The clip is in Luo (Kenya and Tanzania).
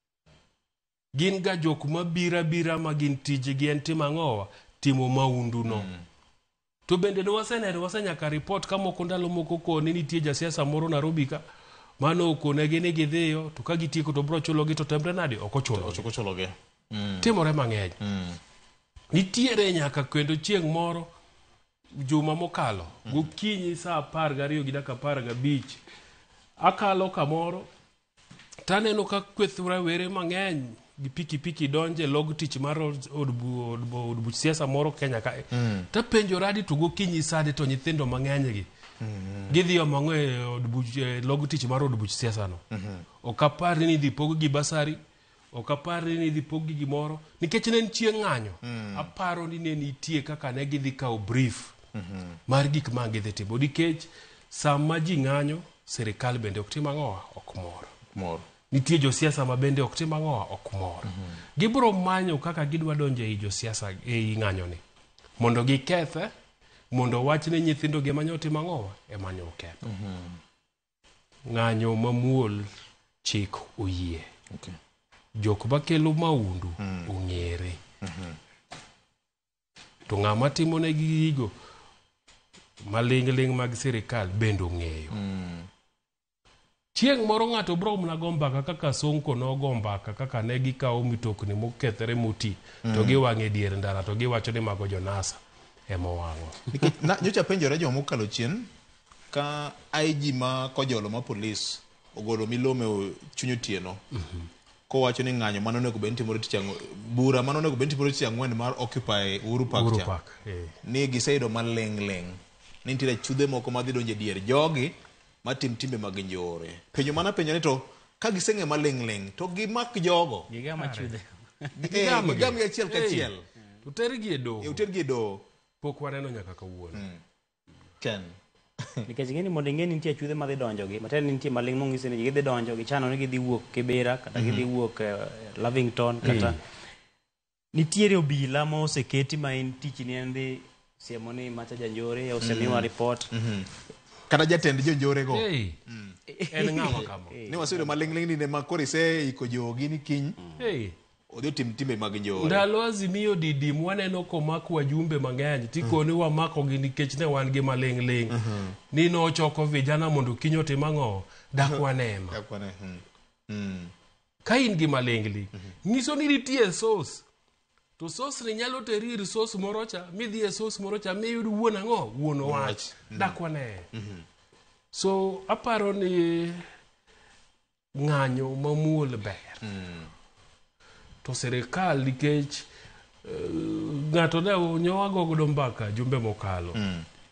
Gin ga jok ma biro abira ma gin tijgi en timo ang'owa? Timo maundu no. Mm. To bende ne waseneno wasenyaka report ka moko ndalo moko koni nitie jasiasa moro Nairobi ka mano okonegi ni gidhiyo to ka gitieko to bro chulogi to temre nadi ok ochulogi. Ok ochulogi. Mm. Timore mang'eny. Mm. Nitiere nyaka kendo chieng' moro juma mokalo mm. gokinyi saa apar gariyo gi dakika apar gabich akalo kamoro To aneno ka kweth rawere mang'eny gi pikipiki donje log tich mar od, od, bu- od, bu- od buch siasa moro Kenya kae. Mm. To apenjo radi to gokinyi sadi to nyithindo mang'eny gi. Gidhi omang'o e od buch e log tich mar od buch siasa no. Ok apar ni idhi pog gi basari. ok apar ni nidhi pog gi gimoro nikech ne en chieng' ng'anyo mm. aparo ni ne nitie kaka ne gidhi kawo brief mm -hmm. mar gik ma gidhi timo nikech sama ji ng'anyo sirikal bende ok tim ang'owa ok mor mor nitie josiasa ma bende ok tim ang'owa ok mor mm -hmm. gibiro manyo kaka gidwa donjo ei josiasa ei ng'anyoni mondo gikethe mondo wach ne nyithindogi emanyo tim ang'owa emanyo oketho mm -hmm. ng'anyo mamuol chik oyie okay. jok makelo maundu mm. ong'ere mm -hmm. to ng'ama timo ne gigo malingling mag sirikal bende ong'eyo mm. chieng' moro ng'ato bro mna go mbaka kaka sonko nogo mbaka kaka ne gikawo mitokni mokethre moti mm. to giwang'e dier ndara to giwacho ni mago jonasa emowang'o nyocha penjore jomokalo chien Ka IG ma kojolo ma polis ogolo milome chuny otieno kowacho ni ng'anyo mane onego bed ni timore tich ang'wen bura mane onego bed ni timore tich ang'wen mar occupy Uhuru Park Uhuru cha Park, eh. ni giseyudo maling' ling' ni nitiere chudhe moko madhi donjo e dier jogi matim timbe mag njore penjo mana penjo ni to ka giseng'e maling' ling' to gimak jogo Gigama chudhe. Gigam gi. gigamgi achiel kachiel Hey, to tergi e doho. utergi e doho pok waneno nyaka kawuono Ken. nikech ing'eni mondo ing'eni nitie achudhe madhi donjogi matiende ni nitie maling' mong'isi ni gidhi donjo gichano ni gidhi wuok kibera kata gidhi mhm. wuok eh, lavington mm. kata nitiere obila ma oseketi ma en tichni en dhi siemo ni macha janjore osemiwa mm-hmm. ripot mm-hmm. kata jatend jonjorego mm. en ng'ama kama ni waseyudo maling'ling' ni ne ma koro iseiko jogi ni kiny Odhi otim timbe mag njore. Ndalo Azimio didim waneno komak wajumbe mang'eny tikoni wamakogi nikech ne wan gi maling' ling' ni nochoko vijana mondo kiny otim ang'o dak wanema Dak wane, mm. Mm. ka in gi malingli nyiso ni nitie sos to sos ni nyalo teri ir sos moro cha midhi e sos moro cha miyud wuon ang'o wuon wach dakwane so aparo ni ng'anyo mamuol ber mm. to sirikal nikech eh, ng'ato ne nyowa gogodo mbaka jumbe mokalo mm.